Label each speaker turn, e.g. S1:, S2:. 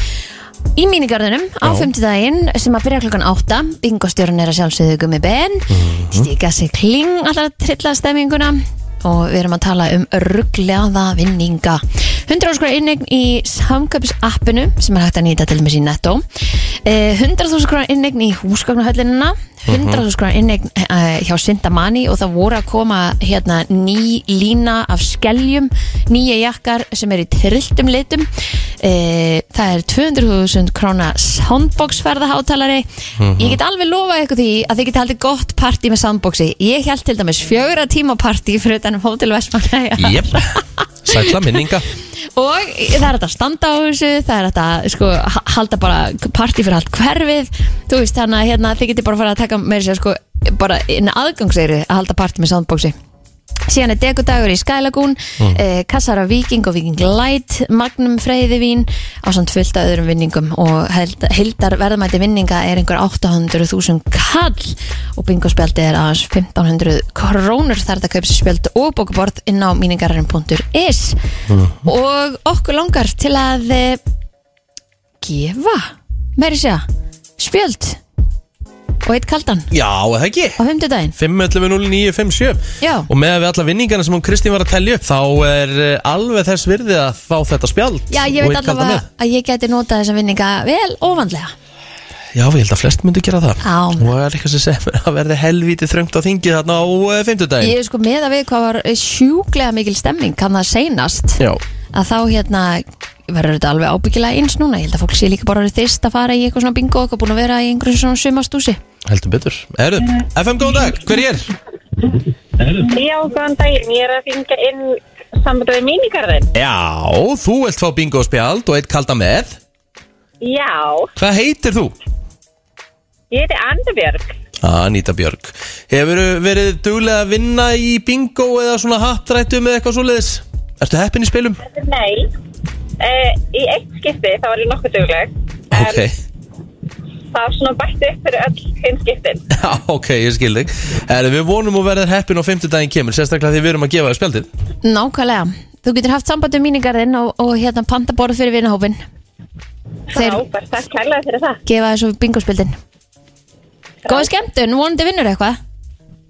S1: í mínigarðinum á
S2: Já.
S1: fymtudaginn sem að byrja klokkan 8 bingostjórun er að sjálfsögðu gummi ben
S2: Mhm.
S1: mm. stíka sig kling allar að trilla stemminguna og við erum að tala um rugglegaða vinninga 100 óskar innegn í samköps appinu sem er hægt að nýta til dæmis í netto Eh, 100.000 krónar innegn í húsgagnahöllinna 100.000 krónar innegn eh, hjá Sintamani og það voru að koma hérna ný lína af skeljum, nýja jakkar sem er í trilltum litum eh, það er 200.000 krónar soundbox ferðaháttalari ég get alveg lofað ykkur því að þið geti haldið gott partí með soundboxi ég held til dæmis fjögra tíma partí fyrir um utanum Hotel Vestmanna
S2: Jep, sætla minninga
S1: og það er þetta að standa á þessu það er þetta að sko, ha- halda bara partí fyrir allt hverfið þú veist þannig að hérna, þið getur bara að fara að taka með sér sko, bara inn aðgangseyri að halda partí með soundboxi síðan er degudagur í Skylagún mm. eh, kassar af Viking og Viking Light Magnum Freyðivín á samt fullt af öðrum vinningum og held- heildar verðmæti vinninga er einhver 800.000 kall og bingospjaldi er aðeins 1500 krónur þar þetta kaupsi spjald og bókuborð inn á míningararinn.is og okkur langar til að eh, gefa meiri segja spjöld og eitt kaldan
S2: Já, eða ekki
S1: á 5. daginn
S2: 5.11.09.57
S1: Já.
S2: Og með við alla vinningana sem hún Kristín var að telja upp Þá er eh, alveg þess virði að fá þetta spjald
S1: Já, ég
S2: og eitt
S1: veit
S2: kaldan
S1: allavega að ég geti notað þessa vinninga vel óvanlega
S2: með. Já, ég held að flest myndi gera það
S1: Já.
S2: Og það er eitthvað sem segir að verði helvítið þröngt á þingið þarna á uh, fimmtudaginn
S1: Ég er sko með að við hvað var sjúklega mikil stemming kann það seinast
S2: Já,
S1: að þá hérna verður þetta alveg ábyggilega eins núna ég held að fólk sé líka bara orðið þyrst að fara í eitthvað svona bingo og búin að vera í einhverjum svona sumastúsi
S2: heldur betur Erðu, FM góðan dag, hver er?
S3: Já, góðan daginn. Ég er að fengja inn samband við mínigarðin.
S2: Já, þú vilt fá bingo spjald og eitt kaldan með
S3: Já,
S2: Hvað heitir þú?
S3: ég heiti Andabjörg.
S2: Anita Björg Hefur verið duglega að vinna í bingo eða svona hattrættu með eitthvað svoleiðis? Ertu heppin í spilum?
S3: Nei, uh, í eitt skipti þá var ég nokkuð dugleg. En
S2: Ok,
S3: það var svona bætti upp fyrir öll hinn skiptin.
S2: já, ok, ég skil þig Erum við vonum að verða heppin á fimmtudaginn kemur sérstaklega því við erum að gefa þér spjaldið
S1: Nákvæmlega, þú getur haft samband um míningarðinn og, og hérna pantaborð fyrir vinahópin
S3: Þeir...
S1: þeir
S3: Frábært, takk kærlega fyrir það.
S1: gefa þessu bingospildin Góða skemmtun, vonandi vinnur eitthvað